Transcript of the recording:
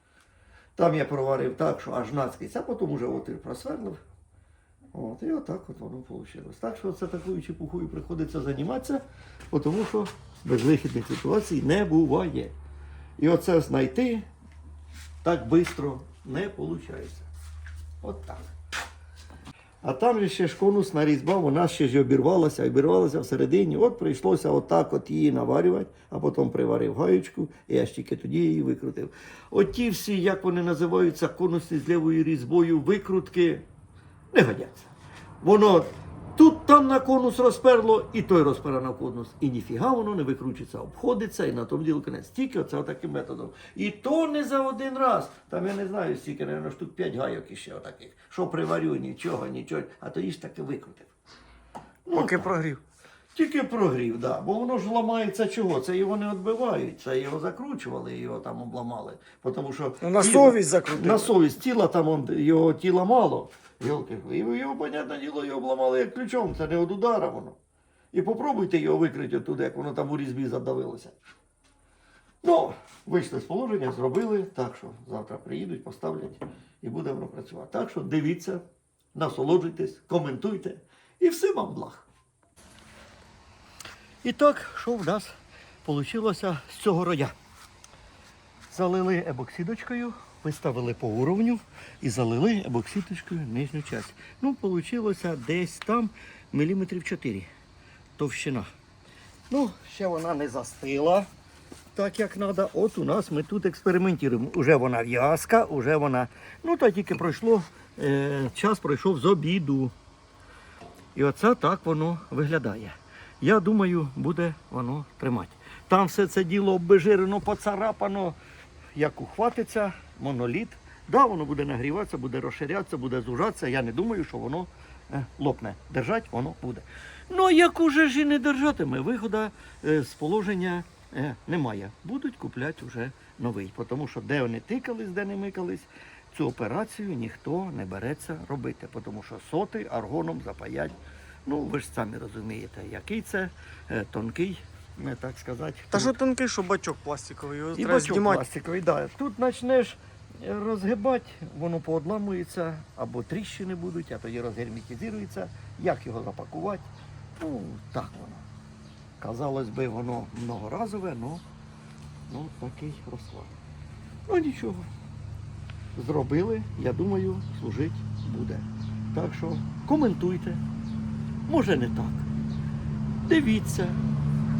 Там я проварив так, що аж нацькість, а потім уже отвір просверлив. От, і отак от воно вийшло. Так що це такою чепухою приходиться займатися, тому що безвихідних ситуацій не буває. І оце знайти так швидко не виходить. От так. А там же ще ж конусна різьба, вона ще ж обірвалася, обірвалася всередині. От прийшлося отак от її наварювати, а потім приварив гаєчку, і я ж тільки тоді її викрутив. От ті всі, як вони називаються, конусні з лівою різьбою, викрутки не годяться. Воно тут там на конус розперло, і той розпера на конус. І ніфіга воно не викручується, обходиться, і на тому діло кінець. Тільки оце таким методом. І то не за один раз. Там я не знаю, стільки, мабуть, штук 5 гайок іще отаких. Що приварю, нічого, нічого. А то ж таки викрутив. Ну, Поки так. прогрів. Тільки прогрів, да. бо воно ж ламається чого? Це його не відбивають, це його закручували, його там обламали. Тому що Ну, на тіло- совість закрутили. На совість тіла там його тіла мало. Йолки, його, понятне діло, його обламали як ключом, це не від удара воно. І попробуйте його викрити туди, як воно там у різьбі задавилося. Ну, вийшли з положення, зробили, так що завтра приїдуть, поставлять і буде воно працювати. Так що дивіться, насолоджуйтесь, коментуйте і все вам благ. І так, що в нас вийшло з цього роя? Залили ебоксидочкою, виставили по уровню і залили ебоксидочкою нижню частину. Ну, вийшло десь там міліметрів 4 товщина. Ну, ще вона не застила так, як треба. От у нас ми тут експериментуємо. Уже вона в'язка, уже вона. Ну, та тільки пройшло, е, час пройшов з обіду. І оце так воно виглядає. Я думаю, буде воно тримати. Там все це діло обезжирено, поцарапано, як ухватиться, моноліт. Да, воно буде нагріватися, буде розширятися, буде зужатися. Я не думаю, що воно е, лопне. Держать воно буде. Ну, як уже ж і не держатиме, виходу е, з положення е, немає. Будуть купляти вже новий. Тому що де вони тикались, де не микались, цю операцію ніхто не береться робити. Тому що соти аргоном запаять. Ну, ви ж самі розумієте, який це тонкий, не так сказати. Та що тонкий, що бачок пластиковий, його І треба бачок знімати. пластиковий, да. Тут почнеш розгибати, воно поодламується, або тріщини будуть, а тоді розгерметизується. Як його запакувати? Ну, так воно. Казалось би, воно многоразове, але ну, такий розклад. Ну нічого. Зробили, я думаю, служить буде. Так що коментуйте. Може не так. Дивіться.